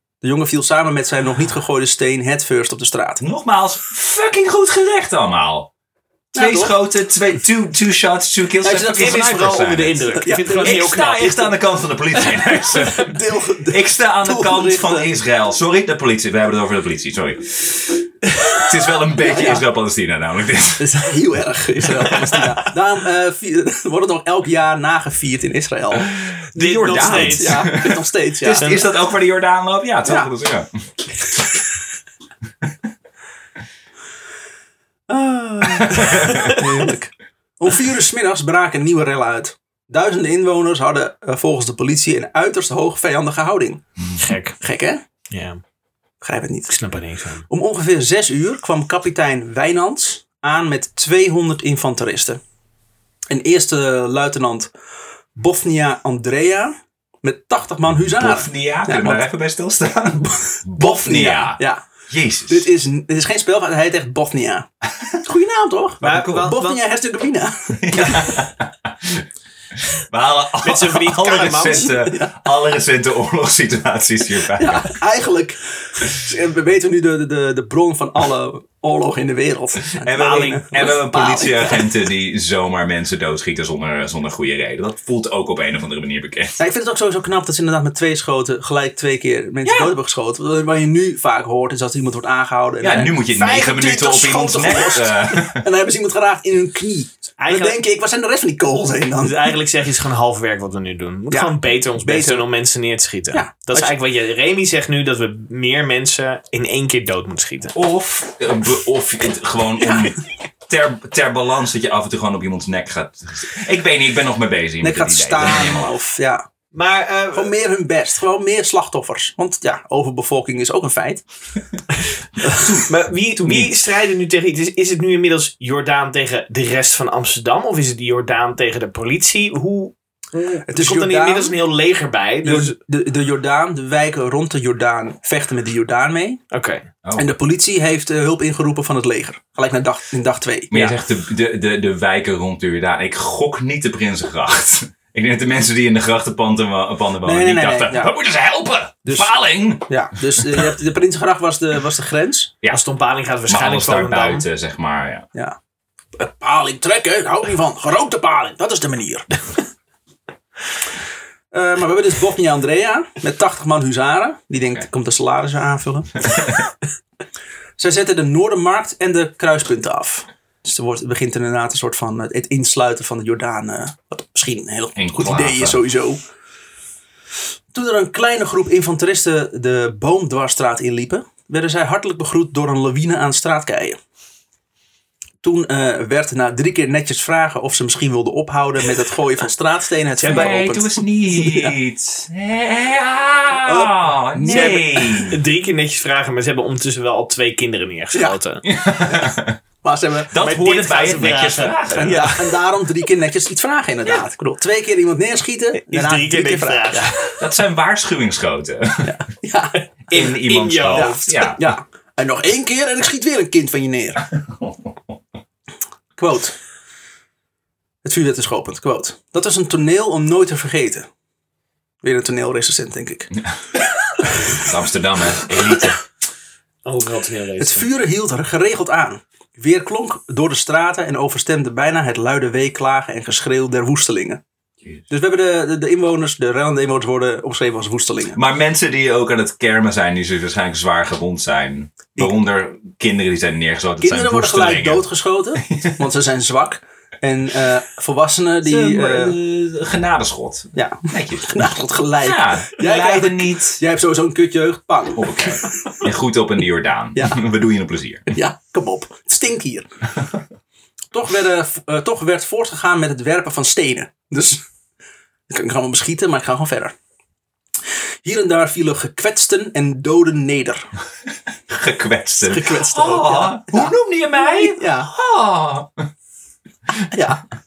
De jongen viel samen met zijn nog niet gegooide steen headfirst op de straat. Nogmaals, fucking goed gerecht allemaal. Twee toch? schoten, twee two, two shots, two kills. Ja, en ik zit Ik fucking ben snipers vooral zijn onder de het. indruk. Ja, Ik vind het gewoon Ik heel sta knap. echt aan de kant van de politie. Deel, de- Ik sta aan de kant Toegelichte. van Israël. Sorry, de politie. We hebben het over de politie, sorry. Het is wel een beetje Israël-Palestina namelijk dit. dat is heel erg Israël-Palestina. Daarom eh, vier- wordt het nog elk jaar nagevierd in Israël. De Jordaan. Ja, dit nog steeds. Ja. Is, is dat ook waar de Jordaan loopt? Ja, toch? Ja. Dat is- ja. Heerlijk. eh, Om vier uur 's middags braken nieuwe rellen uit. Duizenden inwoners hadden eh, volgens de politie een uiterst hoog vijandige houding. Gek. Gek hè? Ja, Begrijp het niet. ik snap er niks van. Om ongeveer zes uur kwam kapitein Wijnands aan met 200 infanteristen. En eerste luitenant Bofnia Andrea met 80 man huzaren. Bofnia. Kunnen we want- daar even bij stilstaan? Bofnia. Ja, Jezus. dit is, dit is geen spel, hij heet echt Bofnia. Goeie naam toch? Maar cool. wat, wat, Bofnia Herzegovina. We halen al- Met zijn vriend alle Karlemans. recente, alle recente oorlogssituaties hierbij. Ja, eigenlijk we weten nu de, de, de bron van alle oorlogen in de wereld. En we, hebben, Paling. en we hebben Paling. politieagenten die zomaar mensen doodschieten zonder, zonder goede reden. Dat voelt ook op een of andere manier bekend. Ja, ik vind het ook sowieso knap dat ze inderdaad met twee schoten gelijk twee keer mensen dood hebben geschoten. Wat- Wat je nu vaak hoort is dat iemand wordt aangehouden. En, Ja, en- nu moet je negen 25 minuten op iemands schoten nek. eh, en dan hebben ze iemand geraakt in hun knie. En dan Eigenlijk- denk ik, waar zijn de rest van die kogels heen dan? Dus eigenlijk zeg je, het is gewoon half werk wat we nu doen. We moeten Ja. gewoon beter ons best Beter. doen om mensen neer te schieten. Ja. Dat is Als je- eigenlijk wat je... Remy zegt nu dat we meer mensen in één keer dood moeten schieten. of eh, be- of het gewoon om, ter, ter balans dat je af en toe gewoon op iemands nek gaat. Ik weet niet, ik ben nog mee bezig. En met ik gaat dit idee. Dat is helemaal- staan of ja. Maar eh, Gewoon meer hun best. Gewoon meer slachtoffers. Want ja, overbevolking is ook een feit. Maar wie, wie strijden nu tegen iets? Is, is het nu inmiddels Jordaan tegen de rest van Amsterdam? Of is het Jordaan tegen de politie? Hoe, Het er komt er Dus Jordaan. inmiddels een heel leger bij. Dus, Jor- de, de Jordaan, de wijken rond de Jordaan vechten met de Jordaan mee. Oké. Oh. En de politie heeft eh, hulp ingeroepen van het leger. Gelijk naar dag, in dag twee. Maar je Ja. zegt de, de, de, de wijken rond de Jordaan. Ik gok niet de Prinsengracht. Ik denk dat de mensen die in de grachtenpanden wo- panden Nee, wonen, nee, die nee, dachten, nee, ja. we moeten ze helpen! Dus- Paling! Ja, dus eh, je hebt- de Prinsengracht was de, was de grens. Ja. Als het om Paling gaat, Maar waarschijnlijk alles daar Volendam. buiten, zeg maar. Ja. Ja. Eh, Paling trekken, ik hou niet van. Gerookte paling, dat is de manier. Eh, maar we hebben dus Bosnia Andrea met 80 man huzaren. Die denkt, Oké. komt de salarissen aanvullen. Zij zetten de Noordermarkt en de kruispunten af. Dus er wordt, het begint inderdaad een soort van eh, het insluiten van de Jordaan. eh, wat misschien een heel Enclave. goed idee is sowieso. Toen er een kleine groep infanteristen de boomdwarsstraat inliepen, werden zij hartelijk begroet door een lawine aan straatkeien. Toen eh, werd na drie keer netjes vragen of ze misschien wilden ophouden met het gooien van straatstenen het vuur Nee, doe geopend. eens niet. Nee, ah, nee. Drie keer netjes vragen, maar ze hebben ondertussen wel al twee kinderen neergeschoten. Maar ze hebben, Dat Met hoorde dit bij gaan het ze netjes vragen. vragen. en, ja, en daarom drie keer netjes iets vragen inderdaad. Ik bedoel, twee keer iemand neerschieten, daarna drie keer netjes Dat zijn waarschuwingsschoten. Ja. Ja. In iemands je hoofd. hoofd. Ja. Ja. En nog één keer en ik schiet weer een kind van je neer. Quote. Het vuur werd dus geopend. Quote. Dat is een toneel om nooit te vergeten. Weer een toneelrecensent, denk ik. Amsterdam, hè. Elite. Overal te heel Het vuur hield er geregeld aan. Weer klonk door de straten en overstemde bijna het luide weeklagen en geschreeuw der woestelingen. Dus we hebben de, de, de inwoners, de ruilende inwoners worden omschreven als woestelingen. Maar mensen die ook aan het kermen zijn, die zullen waarschijnlijk zwaar gewond zijn. Waaronder kinderen die zijn neergeschoten. Dat Kinderen zijn worden gelijk woestelingen. doodgeschoten, want ze zijn zwak. En eh, volwassenen die... eh, Eh, genadeschot. ja, Netjes. nou, dat gelijk. Ja, Jij lijden krijgt- niet. Jij hebt sowieso een kutjeugd. Pang. Hoppakee. En goed op in de Jordaan. Ja. We doen je een plezier. Ja, kom op. Het stinkt hier. toch, werden, eh, toch werd voortgegaan met het werpen van stenen. Dus ik kan hem beschieten, maar ik ga gewoon verder. Hier en daar vielen gekwetsten en doden neder. Gekwetsten. Gekwetsten ook, Oh, ja. Hoe noemde je mij? Ja, Oh, ja.